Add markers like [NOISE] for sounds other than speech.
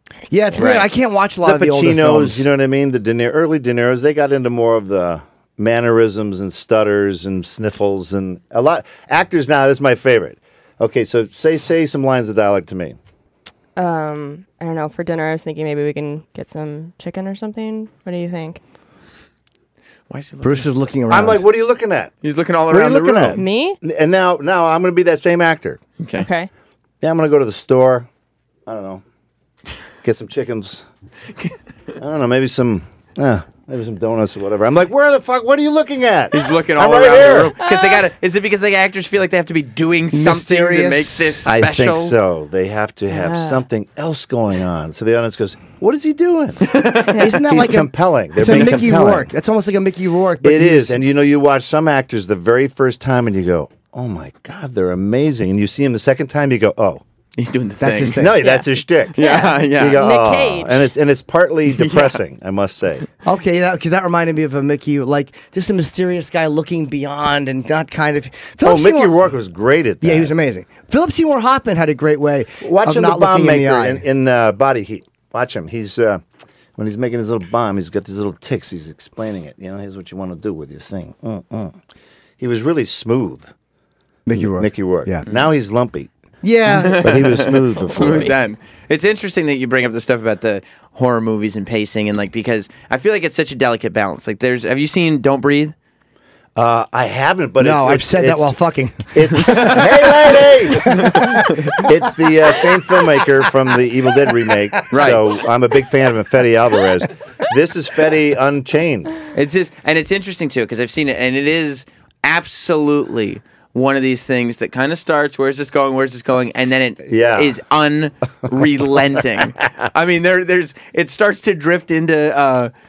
Yeah, it's weird. Right. I can't watch a lot the of the older Pacinos, films. you know what I mean? The De Niro, early De Niro's, they got into more of the mannerisms and stutters and sniffles and a lot. Actors now, this is my favorite. Okay, so say say some lines of dialogue to me. Um, I don't know. For dinner, I was thinking maybe we can get some chicken or something. What do you think? Why is he looking? Bruce is looking around. I'm like, what are you looking at? He's looking all What are you around the looking room. at? Me? And now, now I'm going to be that same actor. Okay. Okay. Yeah, I'm going to go to the store. I don't know. Get some chickens. [LAUGHS] I don't know, maybe some, uh, maybe some donuts or whatever. I'm like, where the fuck? What are you looking at? He's looking I'm all right around here. the room because they got to. Is it because the actors feel like they have to be doing something to make this special? I think so. They have to have Ah. something else going on. So the audience goes, "What is he doing?" [LAUGHS] Isn't that He's like compelling. A, They're it's a Mickey compelling. Rourke. That's almost like a Mickey Rourke. But It and you know, you watch some actors the very first time, and you go, "Oh my god, they're amazing," and you see him the second time, you go, "Oh." He's doing the That's thing. his thing. No, that's his shtick. [LAUGHS] Yeah, yeah. You go, Nick "Oh," Cage. and it's and it's partly [LAUGHS] depressing, I must say. Okay, that, cause that reminded me of a Mickey, like just a mysterious guy looking beyond and not kind of. Oh, Philip Mickey Seymour- Rourke was great at that. Yeah, he was amazing. Philip Seymour Hoffman had a great way Watch of him, the not bomb looking in the in, in uh, Body Heat. Watch him. He's uh, when he's making his little bomb, he's got these little ticks. He's explaining it. You know, here's what you want to do with your thing. Mm, mm. He was really smooth, Mickey Rourke. Mickey Rourke. Yeah. Now he's lumpy, Yeah. but he was smooth [LAUGHS] before. Smooth then. It's interesting that you bring up the stuff about the horror movies and pacing and like because I feel like it's such a delicate balance. Like there's have you seen Don't Breathe? Uh, I haven't, but no, it's, I've it's- said that while fucking. It's [LAUGHS] hey lady. [LAUGHS] it's the uh, same filmmaker from the Evil Dead remake. Right. So I'm a big fan of Fede Alvarez. This is Fetty Unchained. It's just and it's interesting too because I've seen it and it is absolutely one of these things that kind of starts where's this going where's this going and then it is Yeah. unrelenting. [LAUGHS] I mean there there's it starts to drift into uh